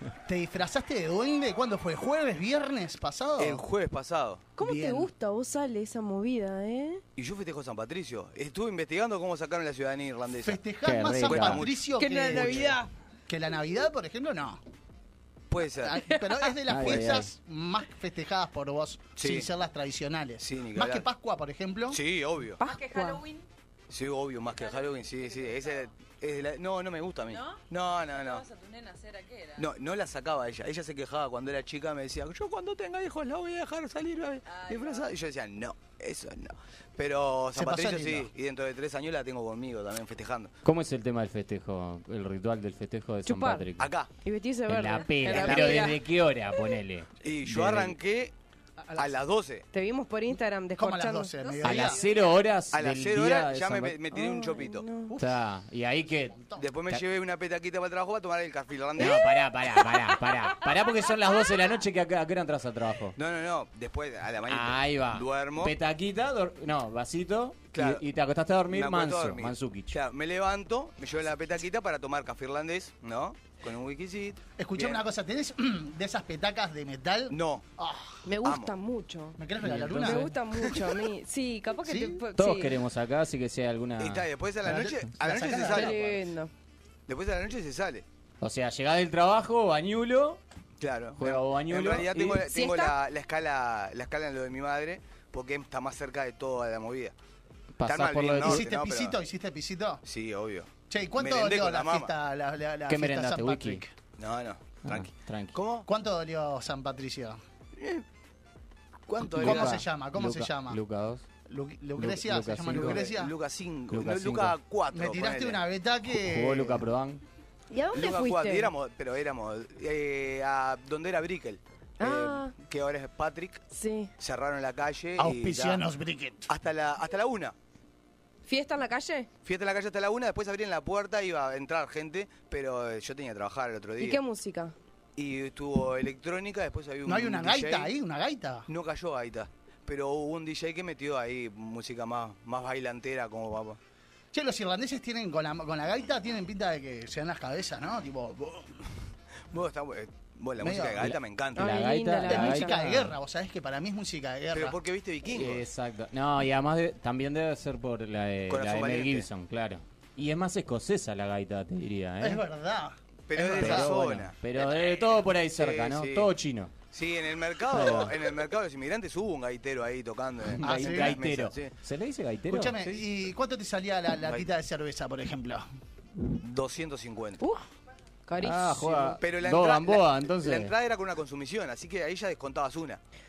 ¿Te disfrazaste de duende? ¿Cuándo fue? ¿Jueves, viernes pasado? El jueves pasado. ¿Cómo te Bien. gusta? a Vos sale esa movida, ¿eh? Y yo festejo San Patricio. Estuve investigando cómo sacaron la ciudadanía irlandesa. Festejar Qué más San rico. Patricio que, Que la Navidad, por ejemplo, no. Puede ser. Ah, Pero es de las Ay, fiestas más festejadas por vos, Sí. sin ser las tradicionales. Sí, ni más hablar. que Pascua, por ejemplo. Sí, obvio. Más que Halloween. Sí, obvio, más que Halloween. Sí, sí. Esa es la- No, no me gusta a mí. No, no, no. tu nena cera qué era? No, no la sacaba ella. Ella se quejaba cuando era chica, me decía, yo cuando tenga hijos la voy a dejar salir eh, disfrazada. Y yo decía, no, Eso no. Pero Se San pasó Patricio sí, lindo. y dentro de tres años la tengo conmigo también festejando. ¿Cómo es el tema del festejo? El ritual del festejo de Chupar. San Patrick. Acá. Y vestirse En verde. la En pera, la pero pera. ¿desde qué hora? Ponele. Y yo Desde- arranqué a las 12. Te vimos por Instagram Como a las descorchando. 12 del A mediodía. las cero horas. A las del 0 día horas de ya San me, Pat- me tiré un chopito. Está. Y ahí que. Después me Ca- llevé una petaquita para el trabajo para tomar el café No, irlandés. pará, pará, pará, pará. Pará porque son las 12 de la noche que acá, ¿a qué hora entras al trabajo. No, no, no. Después a la mañana Ahí va. duermo. Petaquita, dor- no, vasito. y- Claro. Y, te acostaste a dormir, me acuesto a manso, dormir. mansukichi. Claro, me levanto, me llevo la petaquita para tomar café irlandés, ¿no? Con un wikisite. Escuchame Bien. una cosa, ¿tenés de esas petacas de metal? No, Ah, Me gusta Amo. mucho. ¿Me querés regalar Y una? Me entonces- gusta mucho a mí. Sí, capaz que ¿Sí? te pu- Todos sí. queremos acá, así que si hay alguna. Y está, después a la Para- noche, a la para noche se sacar la- sale. Qué lindo. Después a la noche se sale. O sea, llegás del trabajo, bañulo. Claro. Juega En- Bobañuelo En realidad y- tengo, la- tengo ¿Siesta? la, la escala, la escala en lo de mi madre, porque está más cerca de toda la movida. Pasás mal por lo bien, de no, tu- ¿Hiciste no, pero- pisito? ¿Hiciste pisito? Sí, obvio. Che, ¿y cuánto Merendé dolió con la, la mama. fiesta, la, la- la ¿Qué fiesta merendaste, San Wiki? Patrick? No, no. Ah, Tranqui. tranqui. ¿Cómo? Eh, ¿Cuánto dolió San Patricio? ¿Cuánto ¿Cómo era? se llama? ¿Cómo se Luca- llama? Luca 2. Lu- ¿Lucrecia? Lucas ¿Se llama cinco. Lucrecia? Luca 5. Luca cinco. Luca 4. Me tiraste una beta que... Jugó Luca Prodan. ¿Y a dónde Luca fuiste? 4. Éramos, pero éramos. Eh, a donde era Brickel. eh, Ah. que ahora es Patrick. Sí. Cerraron la calle. y ya- Auspicianos Bricket. Hasta la, hasta la una. ¿Fiesta en la calle? Fíjate en la calle hasta la una, después abrían la puerta, iba a entrar gente, pero eh, yo tenía que trabajar el otro día. ¿Y qué música? Y estuvo electrónica, después había un ¿No hay una DJ. gaita ahí? ¿Una gaita? No cayó gaita, pero hubo un DJ que metió ahí música más, más bailantera como papá. Che, los irlandeses tienen con la, con la gaita tienen pinta de que se dan las cabezas, ¿no? Tipo, bo- Bueno, está bu- eh, bueno, la Medio- música de gaita la- me encanta. La Ay, linda gaita. la es la gaita. música gaita- de guerra, vos sabés que para mí es música de pero guerra. Eh, porque viste vikingos. Exacto. No, y además de- también debe ser por la de, Corazón la de Mel valiente. Gibson, claro. Y es más escocesa la gaita, te diría, ¿eh? Es verdad. pero es de esa Pero, bueno, zona. pero de todo por ahí cerca, ¿no? sí. Todo chino. Sí, en el Ahí mercado, va. en el mercado de los inmigrantes hubo un gaitero ahí tocando. en- Ah, Gai- en sí. las Gaitero. mesas, sí. ¿Se le dice gaitero? Escúchame, Sí. ¿y cuánto te salía la latita de cerveza, por ejemplo? 250. Uh, carísimo. Ah, juega. Pero la dos entrada, Gamboa, la- entonces. la entrada era con una consumición, así que ahí ya descontabas una.